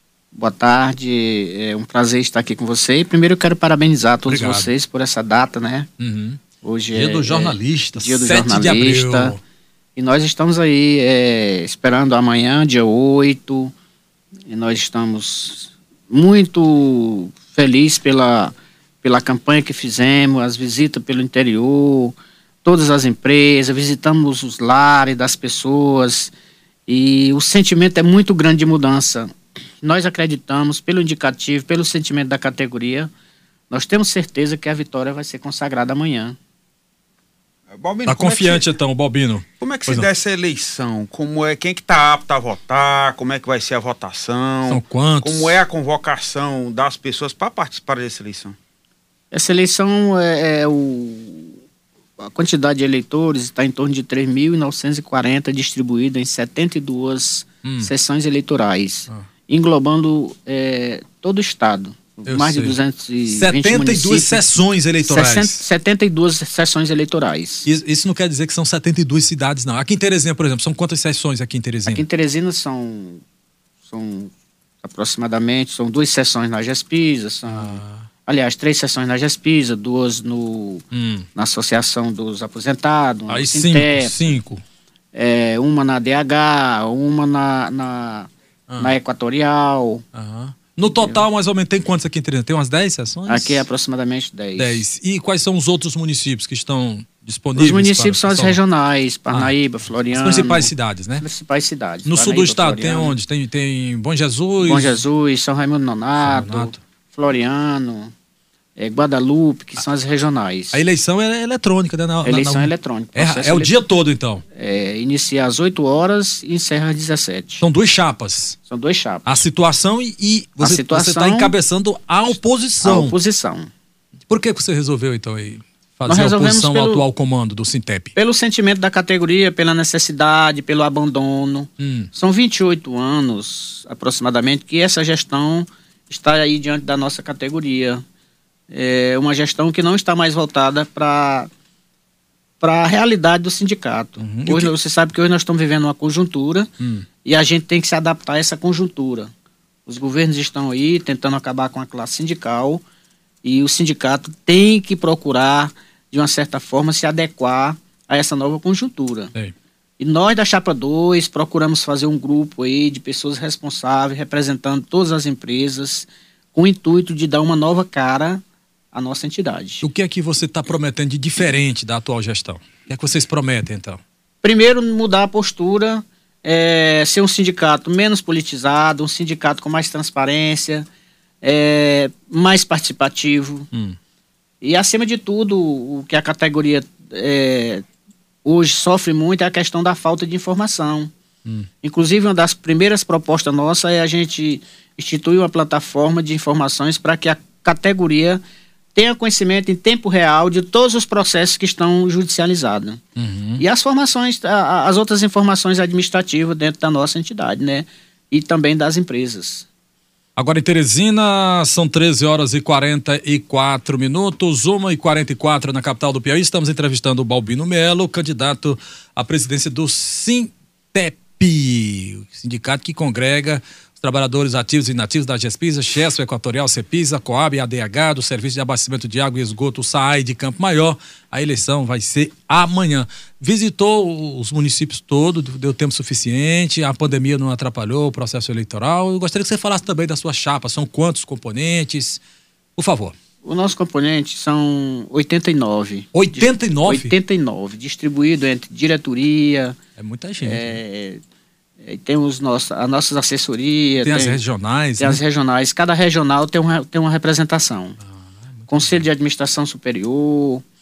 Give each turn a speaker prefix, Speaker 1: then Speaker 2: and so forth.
Speaker 1: Boa tarde, é um prazer estar aqui com você. E primeiro eu quero parabenizar todos Obrigado. vocês por essa data, né?
Speaker 2: Uhum. Hoje dia é, do jornalista,
Speaker 1: é dia do jornalista. E nós estamos aí é, esperando amanhã, dia 8. E nós estamos muito felizes pela, pela campanha que fizemos, as visitas pelo interior, todas as empresas, visitamos os lares das pessoas. E o sentimento é muito grande de mudança nós acreditamos, pelo indicativo, pelo sentimento da categoria, nós temos certeza que a vitória vai ser consagrada amanhã.
Speaker 2: Balbino, tá confiante é que, então, Balbino?
Speaker 3: Como é que pois se não. der essa eleição? Como é quem que tá apto a votar? Como é que vai ser a votação?
Speaker 2: São quantos?
Speaker 3: Como é a convocação das pessoas para participar dessa eleição?
Speaker 1: Essa eleição é, é o a quantidade de eleitores está em torno de 3.940 distribuída em 72 hum. sessões eleitorais. Ah englobando é, todo o estado. Eu mais sei. de 220
Speaker 2: 72 sessões eleitorais.
Speaker 1: 72 sessões eleitorais.
Speaker 2: Isso não quer dizer que são 72 cidades, não. Aqui em Teresina, por exemplo, são quantas sessões aqui em Teresina?
Speaker 1: Aqui em Teresina são, são aproximadamente, são duas sessões na GESPISA, são, ah. aliás, três sessões na GESPISA, duas no, hum. na Associação dos Aposentados,
Speaker 2: Aí cinco, cinco.
Speaker 1: É, uma na DH, uma na, na ah. na Equatorial.
Speaker 2: No total, mais ou menos, tem quantos aqui em Teresina? Tem umas 10 sessões?
Speaker 1: Aqui é aproximadamente 10.
Speaker 2: 10. E quais são os outros municípios que estão disponíveis?
Speaker 1: Os municípios são as regionais, Parnaíba, ah. Floriano.
Speaker 2: As principais cidades, né? As
Speaker 1: principais cidades.
Speaker 2: No Parnaíba, sul do estado Floriano. tem onde? Tem, tem Bom Jesus?
Speaker 1: Bom Jesus, São Raimundo Nonato, São Nonato. Floriano é, Guadalupe, que são as regionais.
Speaker 2: A eleição é eletrônica, né?
Speaker 1: Na, eleição na, na... eletrônica.
Speaker 2: É, é o dia todo, então?
Speaker 1: É, inicia às 8 horas e encerra às 17.
Speaker 2: São duas chapas.
Speaker 1: São duas chapas.
Speaker 2: A situação e, e você está encabeçando a oposição. A
Speaker 1: oposição.
Speaker 2: Por que você resolveu, então, aí, fazer a oposição pelo, ao atual comando do Sintep?
Speaker 1: Pelo sentimento da categoria, pela necessidade, pelo abandono. Hum. São 28 anos, aproximadamente, que essa gestão está aí diante da nossa categoria é, uma gestão que não está mais voltada para para a realidade do sindicato. Uhum. Hoje que... você sabe que hoje nós estamos vivendo uma conjuntura hum. e a gente tem que se adaptar a essa conjuntura. Os governos estão aí tentando acabar com a classe sindical e o sindicato tem que procurar de uma certa forma se adequar a essa nova conjuntura. E nós da Chapa 2 procuramos fazer um grupo aí de pessoas responsáveis representando todas as empresas com o intuito de dar uma nova cara a nossa entidade.
Speaker 2: O que é que você está prometendo de diferente da atual gestão? O que é que vocês prometem, então?
Speaker 1: Primeiro, mudar a postura, é, ser um sindicato menos politizado, um sindicato com mais transparência, é, mais participativo. Hum. E, acima de tudo, o que a categoria é, hoje sofre muito é a questão da falta de informação. Hum. Inclusive, uma das primeiras propostas nossa é a gente instituir uma plataforma de informações para que a categoria tenha conhecimento em tempo real de todos os processos que estão judicializados. Uhum. E as formações, as outras informações administrativas dentro da nossa entidade, né? E também das empresas.
Speaker 2: Agora em Teresina, são 13 horas e 44 minutos, 1 e 44 na capital do Piauí. Estamos entrevistando o Balbino Melo, candidato à presidência do Sintep, sindicato que congrega trabalhadores ativos e inativos da GESPISA, Chesso, Equatorial, CEPISA, Coab, ADH, do Serviço de Abastecimento de Água e Esgoto, SAAI de Campo Maior. A eleição vai ser amanhã. Visitou os municípios todos, deu tempo suficiente, a pandemia não atrapalhou o processo eleitoral. Eu gostaria que você falasse também da sua chapa, são quantos componentes? Por favor.
Speaker 1: O nosso componente são 89.
Speaker 2: 89?
Speaker 1: 89, distribuído entre diretoria.
Speaker 2: É muita gente. É,
Speaker 1: né? Tem os nossos, as nossas assessorias.
Speaker 2: Tem, tem as regionais.
Speaker 1: Tem né? as regionais. Cada regional tem uma, tem uma representação. Ah, é Conselho bom. de Administração Superior.